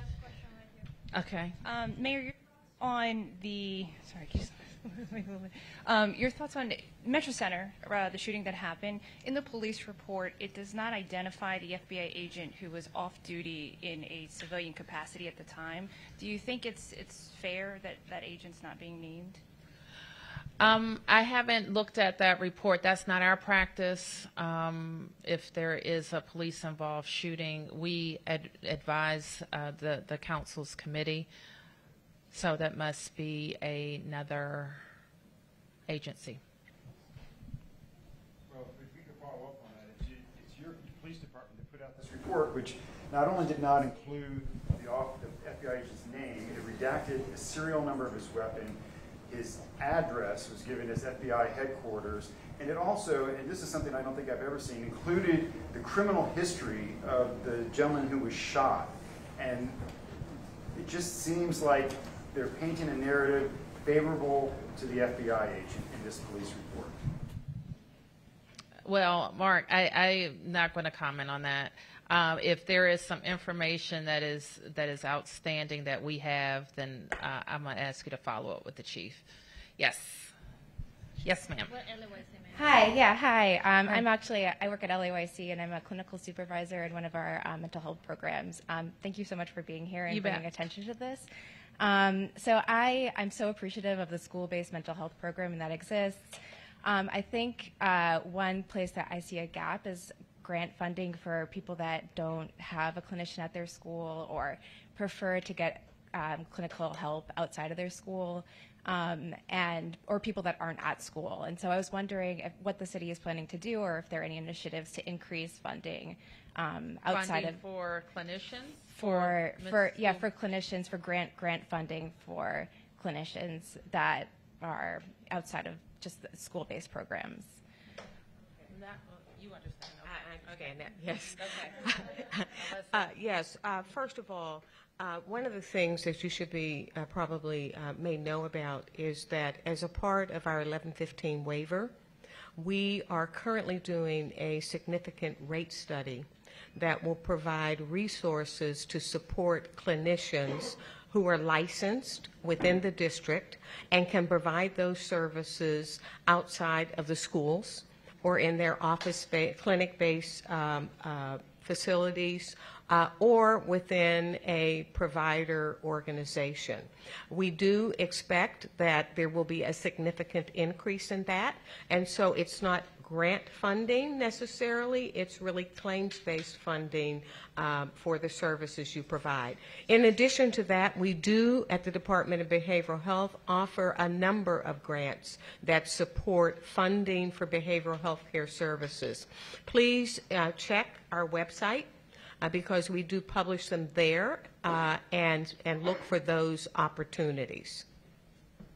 Okay. Um, Mayor, on the sorry, um, your thoughts on Metro Center, uh, the shooting that happened. In the police report, it does not identify the FBI agent who was off duty in a civilian capacity at the time. Do you think it's it's fair that that agent's not being named? Um, I haven't looked at that report. That's not our practice. Um, if there is a police involved shooting, we ad- advise uh, the the council's committee. So that must be another agency. Well, if we could follow up on that, it's you- it's your police department that put out this report, which not only did not include the the FBI agent's name, it redacted the serial number of his weapon, his address was given as FBI headquarters, and it also, and this is something I don't think I've ever seen, included the criminal history of the gentleman who was shot. And it just seems like they're painting a narrative favorable to the FBI agent in this police report. Well, Mark, I, I'm not going to comment on that. Uh, if there is some information that is that is outstanding that we have, then uh, I'm going to ask you to follow up with the chief. Yes, yes, ma'am. Hi, yeah, hi. Um, I'm actually, I work at LAYC and I'm a clinical supervisor in one of our uh, mental health programs. Um, thank you so much for being here and You bet. attention to this. Um, so I, I'm so appreciative of the school-based mental health program and that exists. Um, I think uh, one place that I see a gap is grant funding for people that don't have a clinician at their school or prefer to get um, clinical help outside of their school, um, and or people that aren't at school. And so I was wondering if, what the city is planning to do, or if there are any initiatives to increase funding um, outside Funding of for clinicians for for yeah for clinicians for grant grant funding for clinicians that are outside of just the school-based programs. That- you understand. I I yes. Okay. Uh, Yes, uh, first of all, uh, one of the things that you should be uh, probably uh, may know about is that as a part of our 1115 waiver, we are currently doing a significant rate study that will provide resources to support clinicians who are licensed within the district and can provide those services outside of the schools or in their office, clinic-based um, uh, facilities, uh, or within a provider organization. We do expect that there will be a significant increase in that, and so it's not grant funding necessarily, it's really claims-based funding um, for the services you provide. In addition to that, we do, at the Department of Behavioral Health, offer a number of grants that support funding for behavioral health care services. Please uh, check our website, uh, because we do publish them there, uh, and, and look for those opportunities.